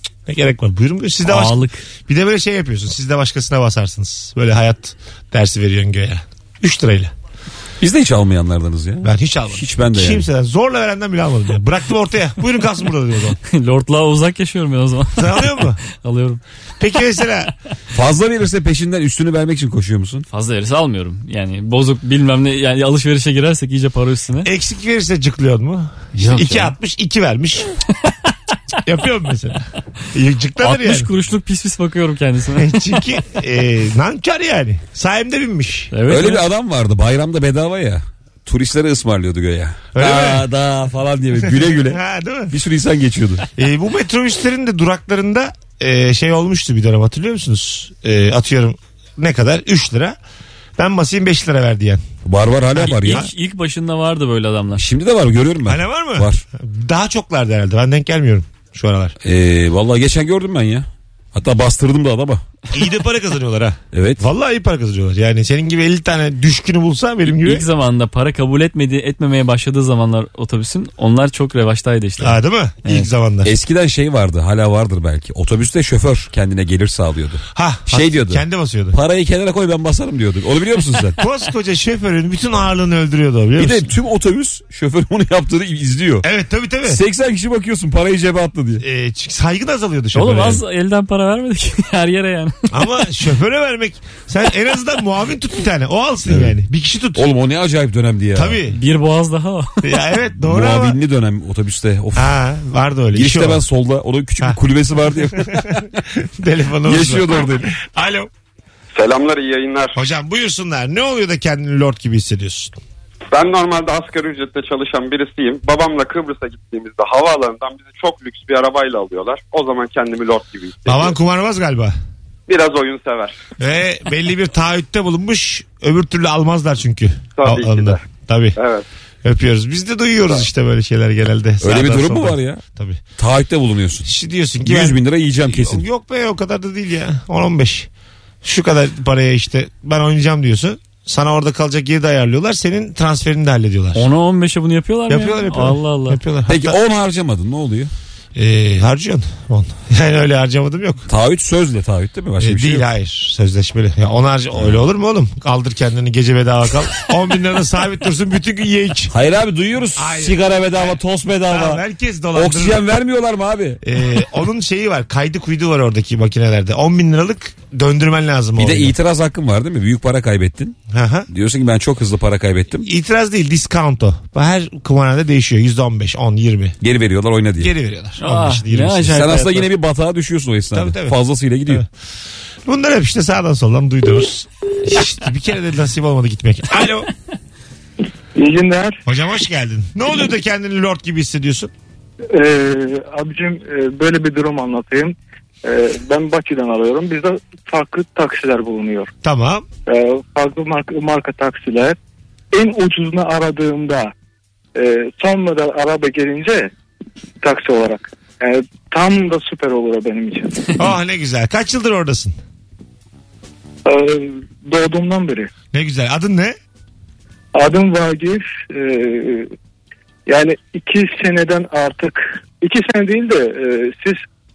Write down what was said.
Ne gerek var? Buyurun buyurun. Siz de baş- Ağalık. bir de böyle şey yapıyorsun. Siz de başkasına basarsınız. Böyle hayat dersi veriyorsun göğe. 3 lirayla. Biz de hiç almayanlardanız ya. Ben hiç almadım. Hiç ben de yani. Kimseden. Zorla verenden bile almadım. Yani. Bıraktım ortaya. Buyurun kalsın burada diyor o zaman. Lordluğa uzak yaşıyorum ben o zaman. Sen alıyor mu? Alıyorum. Peki mesela Fazla verirse peşinden üstünü vermek için koşuyor musun? Fazla verirse almıyorum. Yani bozuk bilmem ne yani alışverişe E, girersek iyice para üstüne. eksik verirse cıklıyor mu? Yok İşte 2 ya. atmış, 2 vermiş. Yapıyorum mesela. Yıcıklanır 60 yani. E, kuruşluk pis pis bakıyorum kendisine. Çünkü e, nankar yani. Sayemde binmiş. Evet, Öyle evet. bir adam vardı bayramda bedava ya. Turistlere ısmarlıyordu göya. Öyle da da falan diye böyle güle güle. Ha değil mi? Bir sürü insan geçiyordu. E, bu metrobüslerin de duraklarında e, şey olmuştu bir dönem hatırlıyor musunuz? E, atıyorum ne kadar? 3 lira. Ben basayım 5 lira ver diyen. Barbar hala var ya. İlk, ilk başında vardı böyle adamlar. Şimdi de var görüyorum ben. Hala var mı? Var. Daha çoklardı herhalde. Ben denk gelmiyorum şu aralar. Ee, vallahi geçen gördüm ben ya. Hatta bastırdım da adama. İyi de para kazanıyorlar ha. Evet. Vallahi iyi para kazanıyorlar. Yani senin gibi 50 tane düşkünü bulsa benim gibi. İlk zamanında para kabul etmedi, etmemeye başladığı zamanlar otobüsün onlar çok revaçtaydı işte. Ha değil mi? İlk zamanda. Eskiden şey vardı hala vardır belki. Otobüste şoför kendine gelir sağlıyordu. Ha, Şey hat- diyordu. Kendi basıyordu. Parayı kenara koy ben basarım diyordu. Onu biliyor musun sen? Koskoca şoförün bütün ağırlığını öldürüyordu o biliyor Bir musun? de tüm otobüs şoför onu yaptığını izliyor. Evet tabii tabii. 80 kişi bakıyorsun parayı cebe attı diye. Ee, çünkü saygın azalıyordu şoföre. Oğlum yani. az elden para vermedik her yere yani. Ama şoföre vermek sen en azından muavin tut bir tane. O alsın yani. Bir kişi tut. Oğlum o ne acayip dönemdi ya. Tabii. Bir boğaz daha var. Ya evet doğru ama. Muavinli dönem otobüste. Of. Ha vardı öyle. İşi Girişte o. ben solda. Onun küçük Ha. bir kulübesi vardı ya. Telefonumuz var. Yaşıyordu orada. Alo. Selamlar iyi yayınlar. Hocam buyursunlar. Ne oluyor da kendini lord gibi hissediyorsun? Ben normalde asgari ücretle çalışan birisiyim. Babamla Kıbrıs'a gittiğimizde havaalanından bizi çok lüks bir arabayla alıyorlar. O zaman kendimi lord gibi hissediyorum. Baban kumarbaz galiba. Biraz oyun sever. Ve belli bir taahhütte bulunmuş. Öbür türlü almazlar çünkü. Tabii Al- ki de. alından. Tabii. Evet. Öpüyoruz. Biz de duyuyoruz işte böyle şeyler genelde. Sağdan bir durum mu soldan. var ya? Tabii. Taahhütte bulunuyorsun. Şimdi diyorsun ki 100 ben- bin lira yiyeceğim kesin. Yok be o kadar da değil ya. 10-15. Şu kadar paraya işte ben oynayacağım diyorsun. Sana orada kalacak yeri de ayarlıyorlar. Senin transferini de hallediyorlar. 10'a 15'e bunu yapıyorlar mı? ya? Yapıyorlar yapıyorlar. Allah Allah. Yapıyorlar. Peki Hatta, 10 harcamadın ne oluyor? e, harcıyorsun. On. Yani öyle harcamadım yok. Taahhüt sözle taahhüt değil mi? E, Başka bir şey değil yok. hayır sözleşmeli. Ya on harca öyle olur mu oğlum? Kaldır kendini gece bedava kal. 10 bin lira sabit dursun bütün gün ye iç. Hayır abi duyuyoruz. Hayır. Sigara bedava, toz Tamam, bedava. herkes dolandırır. Oksijen vermiyorlar mı abi? E, onun şeyi var kaydı kuydu var oradaki makinelerde. 10 bin liralık döndürmen lazım. Bir o de oyunu. itiraz hakkın var değil mi? Büyük para kaybettin. Hı hı. Diyorsun ki ben çok hızlı para kaybettim. İtiraz değil diskanto. Her kumarhanede değişiyor. %15, 10, 20. Geri veriyorlar oyna diye. Geri veriyorlar. Ah, 15'ini, ne 20'sini. acayip Sen aslında hayatlar. yine bir batağa düşüyorsun o esnada. Tabii, tabii. Fazlasıyla gidiyor. Bunlar hep işte sağdan soldan duyduğumuz. İşte bir kere de nasip olmadı gitmek. Alo. İyi günler. Hocam hoş geldin. Ne oluyor da kendini lord gibi hissediyorsun? Ee, abicim e, böyle bir durum anlatayım. Ee, ben Bakü'den alıyorum. Bizde farklı taksiler bulunuyor. Tamam. Ee, farklı marka, marka taksiler. En ucuzunu aradığımda e, son model araba gelince taksi olarak. Yani tam da süper olur o benim için. Ah ne güzel. Kaç yıldır oradasın? Ee, doğduğumdan beri. Ne güzel. Adın ne? Adım Vagif. Ee, yani iki seneden artık iki sene değil de e, siz